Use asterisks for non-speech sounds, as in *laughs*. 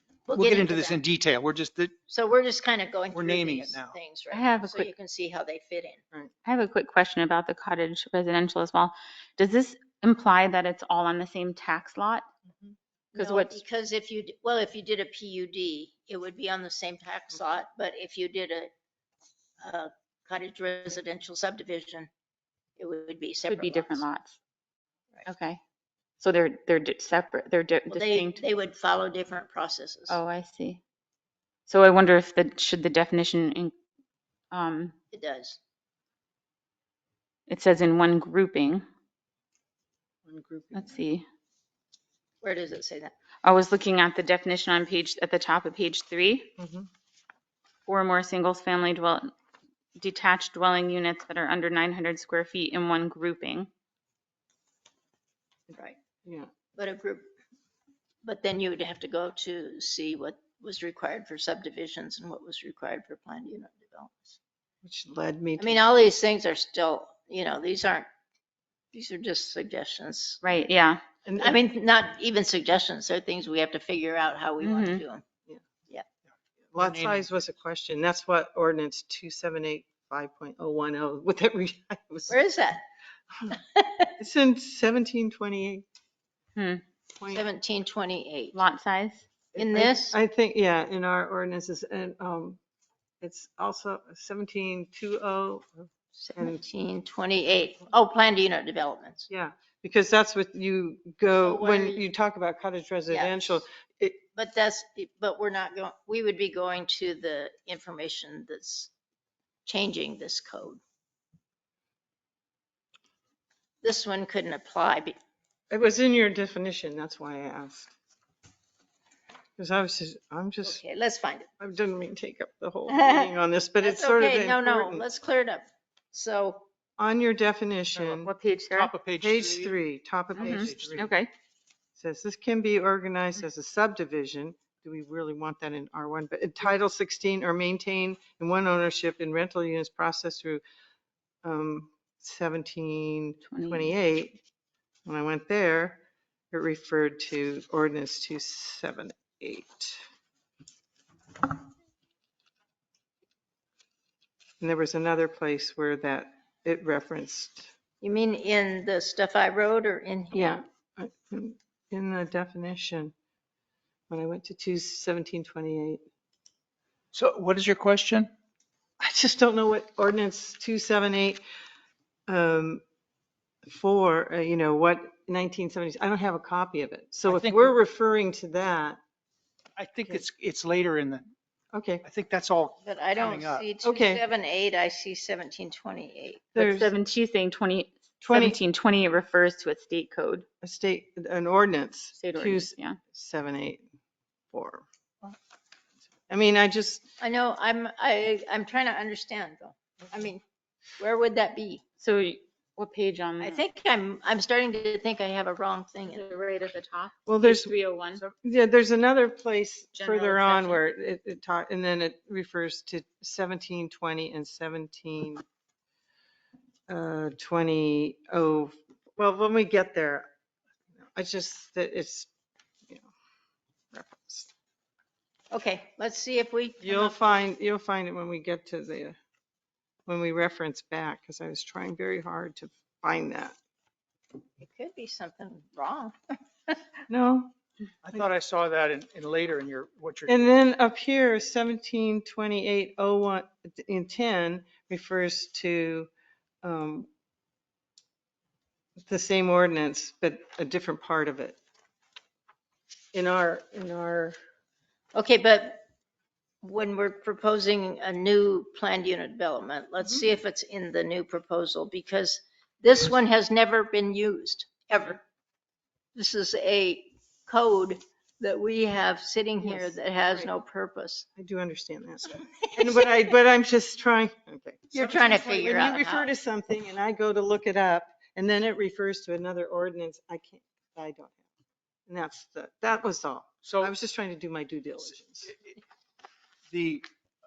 We'll we'll get into this that. in detail. We're just, the- So we're just kind of going We're through naming it these now. things, I right? have a So quick- you can see how they fit in. I have a quick question about the cottage residential as well. Does this imply that it's all on the same tax lot? 'Cause No, what's- Because if you, d- well, if you did a PUD, it would be on the same tax lot, but if you did a, a cottage residential subdivision, it would be It separate. would be different lots. Right. Okay. So they're, they're di- separate, they're di- Well, They, distinct. they would follow different processes. Oh, I see. So I wonder if the, should the definition, in- um, It does. it says in one grouping. Let's see. Where does it say that? I was looking at the definition on page, at the top of page three. Four or more singles-family dwell, detached dwelling units that are under 900 square feet in one grouping. Mm-hmm. Right. Yeah. But a group, but then you would have to go to see what was required for subdivisions and what was required for planned unit developments. Which led me I to, mean, all these things are still, you know, these aren't, these are just suggestions. Right, yeah. and I and mean, not even suggestions, they're things we have to figure out how we want to Mhm. do them. lot name- size was a question. That's what ordinance two seven eight five point oh one oh, with that, re- *laughs* it was, Where is that? it's in seventeen twenty-eight. Hmm. Oh, Seventeen twenty-eight. Lot size? In I- this? I think, yeah, in our ordinances and, um, it's also seventeen two oh, Seventeen twenty-eight. Oh, planned unit developments. yeah, because that's what you go, So where when you- you talk about cottage residential, But that's, but we're not going, we would be going to the information that's changing this code. This one couldn't apply, be- it was in your definition, that's why I asked. Because I was just, I'm just, okay, let's find it. I didn't mean to take up the *laughs* whole meeting on this, but it's That's sort of okay. No, no, important. let's clear it up. So On your definition, What page, Sarah? top of page three. page three, top of Mm-hmm. Mhm. page three, Okay, says this can be organized as a subdivision. Do we really want that in R1? But in Title 16 or maintain in one ownership in rental units processed through um, 1728. When I went there, it referred to ordinance 278. And there was another place where that, it referenced, you mean in the stuff I wrote or in? here? yeah, uh, in in the definition, when I went to 2 1728. So what is your question? I just don't know what ordinance 278, um, for, uh, you know, what 1970s, I don't have a copy of it. I So if think- we're referring to that, I think Okay. it's, it's later in the, okay, I think that's all. But I don't Coming up. see two Okay. seven eight, I see seventeen twenty-eight. but there's seven, she's saying 20, 20, 1720 refers to a state code, a state, an ordinance, state ordinance, yeah. 2784. I mean, I just, I know, I'm, I, I'm trying to understand though. I mean, where would that be? So y- what page on? Mm. I think I'm, I'm starting to think I have a wrong thing. in it. Right at the top, well, page there's, 301. yeah, there's another place General further on exception. where it, it taught, and then it refers to 1720 and 17, uh, 20, oh, well, when we get there, I just, that it's, you know, referenced. Okay, let's see if we. come You'll up- find, you'll find it when we get to the, when we reference back, because I was trying very hard to find that. It could be something wrong. No, I thought I saw that in, in later in your, what you're. And then up here, seventeen twenty-eight oh one, in ten refers to, um, the same ordinance, but a different part of it. In our, in our, Okay, but when we're proposing a new planned unit development, Mm-hmm. let's see if it's in the new proposal because this one has never been used, ever. This is a code that we have sitting here Yes, that has right. no purpose. I do understand that. And what I, but I'm just trying, okay. You're trying to 1728, figure out When you how. refer to something and I go to look it up, and then it refers to another ordinance, I can't, I don't. And that's the, that was all. I So was just trying to do my due diligence. the